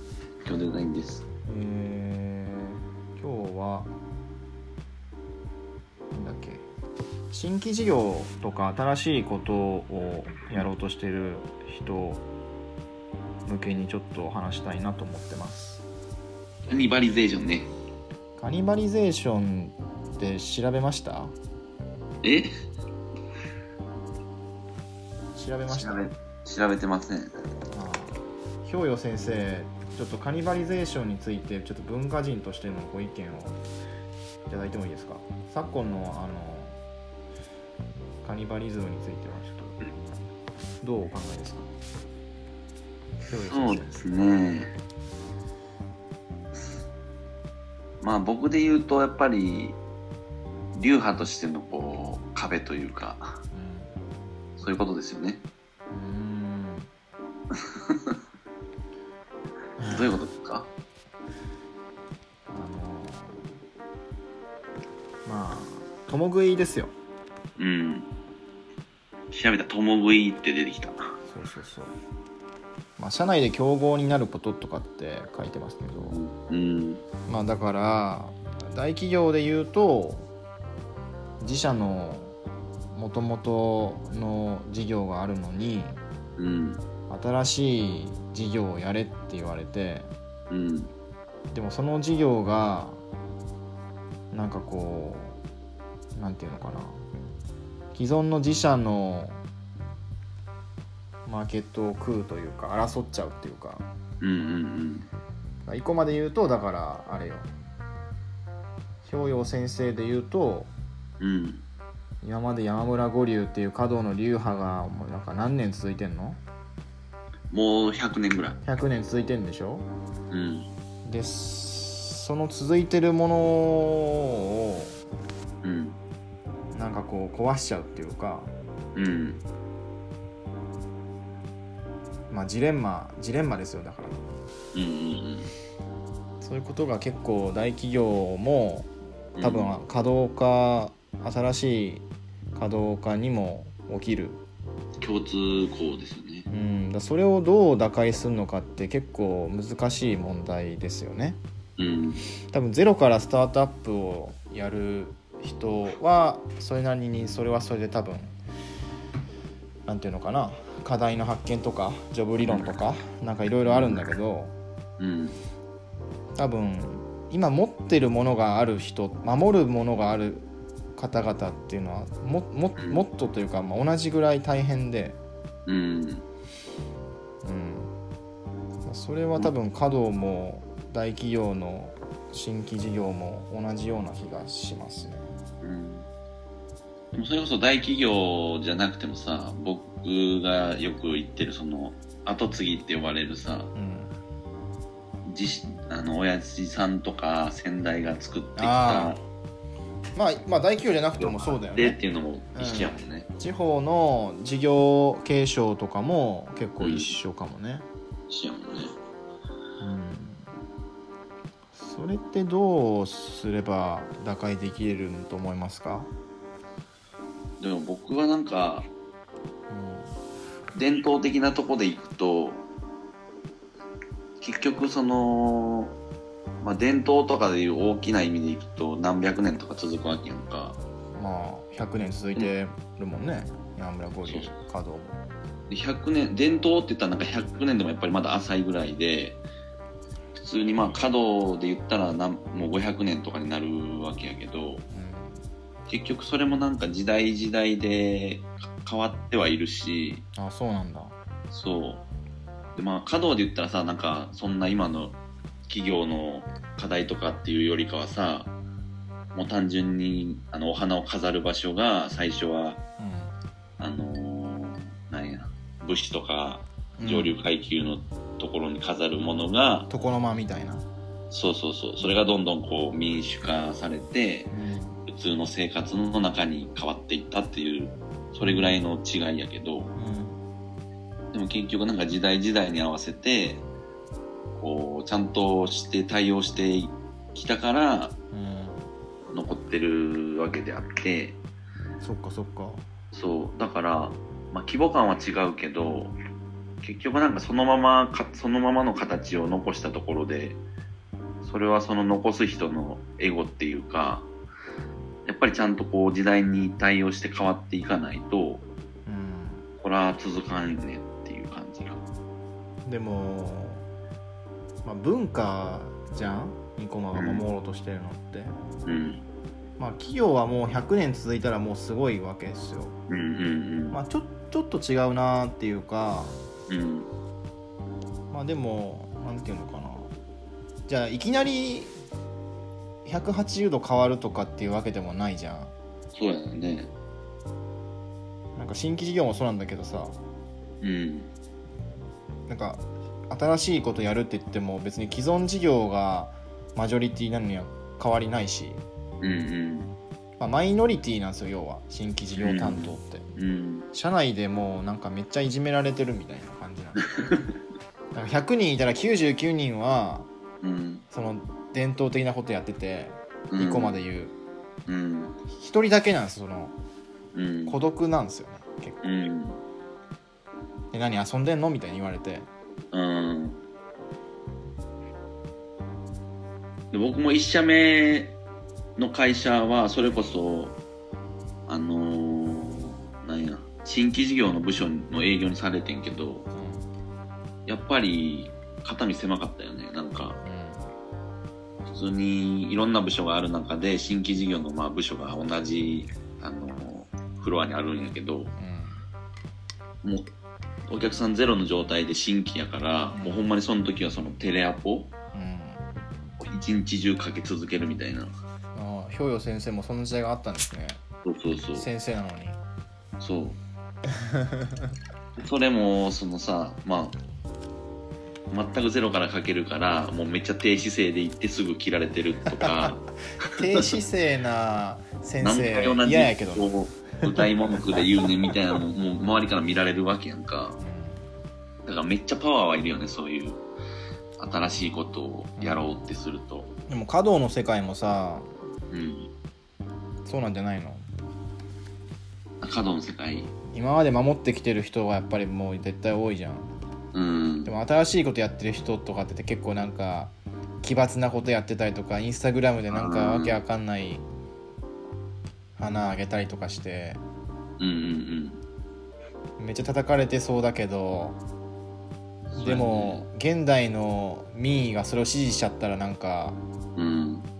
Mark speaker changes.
Speaker 1: 今日デザインです。
Speaker 2: えー今日はなんだっけ新規事業とか新しいことをやろうとしてる人向けにちょっと話したいなと思ってます
Speaker 1: カニバリゼーションね。
Speaker 2: カニバリゼーションって調べました
Speaker 1: え
Speaker 2: 調べました
Speaker 1: 調べ、調べてません。
Speaker 2: ああひょうよ先生ちょっとカニバリゼーションについてちょっと文化人としてのご意見をいただいてもいいですか昨今のあのカニバリズムについてはちょっとどうお考えですかひょうよ
Speaker 1: そう
Speaker 2: 先
Speaker 1: ですね。まあ僕で言うとやっぱり流派としてのこう壁というか
Speaker 2: 生
Speaker 1: そういうことですよね。
Speaker 2: うんうーん
Speaker 1: どういうことですか？
Speaker 2: あのまあ共食いですよ
Speaker 1: うん。調べた共食いって出てきた。
Speaker 2: そうそうそうまあ社内で競合になることとかって書いてますけど、
Speaker 1: うん。
Speaker 2: まあだから大企業で言うと自社のもともとの事業があるのに
Speaker 1: うん。
Speaker 2: 新しい事業をやれって言われて
Speaker 1: うん。
Speaker 2: でもその事業がなんかこうなんていうのかな既存の自社のマーケットを食うというか争っちゃうっていうか
Speaker 1: うんうん
Speaker 2: 一個まで言うとだからあれよ氷陽先生で言うと
Speaker 1: うん。うん。
Speaker 2: 今まで山村五流っていう華道の流派がもうなんか何年続いてんの
Speaker 1: もう100年ぐらい。
Speaker 2: 100年続いてんでしょ
Speaker 1: うん。
Speaker 2: でその続いてるものを
Speaker 1: うん。
Speaker 2: なんかこう壊しちゃうっていうか、
Speaker 1: うん。
Speaker 2: まあ、ジレンマジレンマですよだから
Speaker 1: うんうん
Speaker 2: そういうことが結構大企業も
Speaker 1: うん
Speaker 2: 多分稼働化新しい稼働化にも起きる
Speaker 1: 共通項ですよね
Speaker 2: うん、だそれをどう打開するのかって結構難しい問題ですよね
Speaker 1: うん
Speaker 2: 多分ゼロからスタートアップをやる人はそれなりにそれはそれで多分なんていうのかな課題の発見とかジョブ理論とかなんかいろいろあるんだけど
Speaker 1: うん
Speaker 2: 多分今持ってるものがある人守るものがある方々っていうのはもももっとというか、まあ、同じぐらい大変で。
Speaker 1: うん
Speaker 2: うん、それは多分華道も大企業の新規事業も同じような気がしますね。
Speaker 1: うんでもそれこそ大企業じゃなくてもさ僕がよく言ってるその後継ぎって呼ばれるさ
Speaker 2: うん、
Speaker 1: 自しあの親父さんとか先代が作ってき
Speaker 2: あ
Speaker 1: た
Speaker 2: まあ、まあ大企業じゃなくてもそうだよ
Speaker 1: でっ
Speaker 2: ね
Speaker 1: ていうのも一緒やもんね、
Speaker 2: 地方の事業継承とかも結構一緒かもね、
Speaker 1: 一緒やもんね
Speaker 2: うん、それってどうすれば打開できると思いますか、
Speaker 1: でも僕はなんか
Speaker 2: うん
Speaker 1: 伝統的なとこで行くと結局その、まあ、伝統とかでいう大きな意味でいくと何百年とか続くわけやんか
Speaker 2: まあ100年続いてるもんね、山村五
Speaker 1: そ
Speaker 2: 流
Speaker 1: う
Speaker 2: 華道も。
Speaker 1: で100年伝統って言ったらなんか100年でもやっぱりまだ浅いぐらいで普通にまあ華道で言ったらなんもう500年とかになるわけやけど結局それもなんか時代時代でか変わってはいるし
Speaker 2: うん、あそうなんだ。
Speaker 1: そう。で、まあ、稼働で言ったらさ、なんか、そんな今の企業の課題とかっていうよりかはさ、もう単純に、あの、お花を飾る場所が、最初は、
Speaker 2: うん
Speaker 1: あのー、なんや、武士とか
Speaker 2: うん
Speaker 1: 上流階級のところに飾るものが、
Speaker 2: 床の間みたいな、
Speaker 1: そうそうそう、それがどんどんこう民主化されて、普通の生活の中に変わっていったっていう、それぐらいの違いやけど、でも結局なんか時代時代に合わせて、こう、ちゃんとして対応してきたから残ってるわけであって、
Speaker 2: そっかそっか
Speaker 1: そう、だから、まあ規模感は違うけど、結局なんかそのままかそのままの形を残したところでそれはその残す人のエゴっていうかやっぱりちゃんとこう時代に対応して変わっていかないと
Speaker 2: う
Speaker 1: これは続かんねっていう感じが
Speaker 2: ん、でも、まあ、文化じゃんニコマが守ろうとしてるのって、
Speaker 1: うん
Speaker 2: まあ、企業はもう100年続いたらもうすごいわけですよ、
Speaker 1: うんうん
Speaker 2: まあ、ちょちょっと違うなっていうか
Speaker 1: うんうん
Speaker 2: まあでもなんていうのかなじゃあいきなり180度変わるとかっていうわけでもないじゃん
Speaker 1: そうやね
Speaker 2: なんか新規事業もそうなんだけどさ
Speaker 1: うん
Speaker 2: なんか新しいことやるって言っても別に既存事業がマジョリティなのには変わりないし、
Speaker 1: うん
Speaker 2: まあ、マイノリティなんですよ要は新規事業担当って、
Speaker 1: うんうん
Speaker 2: 社内でもうなんかめっちゃいじめられてるみたいな感じなんです よなんか100人いたら99人は
Speaker 1: うん
Speaker 2: その伝統的なことやってて
Speaker 1: うん
Speaker 2: 2個まで言う、
Speaker 1: うん
Speaker 2: 一人だけなんですその
Speaker 1: うん
Speaker 2: 孤独なんですよね結構
Speaker 1: うん
Speaker 2: 「で何遊んでんの?」みたいに言われて
Speaker 1: うんで僕も一社目の会社はそれこそあのーなんや新規事業の部署の営業にされてんけど
Speaker 2: うん
Speaker 1: やっぱり肩身狭かったよねなんか普通にいろんな部署がある中で新規事業のまあ部署が同じあのフロアにあるんやけどもうお客さんゼロの状態で新規やから、もうほんまにその時はそのテレアポを
Speaker 2: うんうん
Speaker 1: 一日中かけ続けるみたいな
Speaker 2: ああ氷洋先生もそんな時代があったんですね
Speaker 1: そうそうそう
Speaker 2: 先生なのに
Speaker 1: そう それもそのさまあ全くゼロからかけるからもうめっちゃ低姿勢で行ってすぐ切られてるとか
Speaker 2: 低姿勢な 先
Speaker 1: 何
Speaker 2: 生
Speaker 1: 回同じ
Speaker 2: 嫌やけど、
Speaker 1: こう歌い文句で言うねみたいなのももう周りから見られるわけやんか
Speaker 2: う
Speaker 1: だからめっちゃパワーはいるよねそういう新しいことをやろうってすると
Speaker 2: んでも華道の世界もさ
Speaker 1: うん
Speaker 2: そうなんじゃないの
Speaker 1: 角の世界
Speaker 2: 今まで守ってきてる人はやっぱりもう絶対多いじゃん
Speaker 1: うん
Speaker 2: でも新しいことやってる人とかって結構なんか奇抜なことやってたりとかインスタグラムでなんか
Speaker 1: うん
Speaker 2: わけわかんない花あげたりとかして
Speaker 1: うんうん
Speaker 2: めっちゃ叩かれてそうだけど
Speaker 1: うん
Speaker 2: でも現代の民意がそれを支持しちゃったらなんか
Speaker 1: うん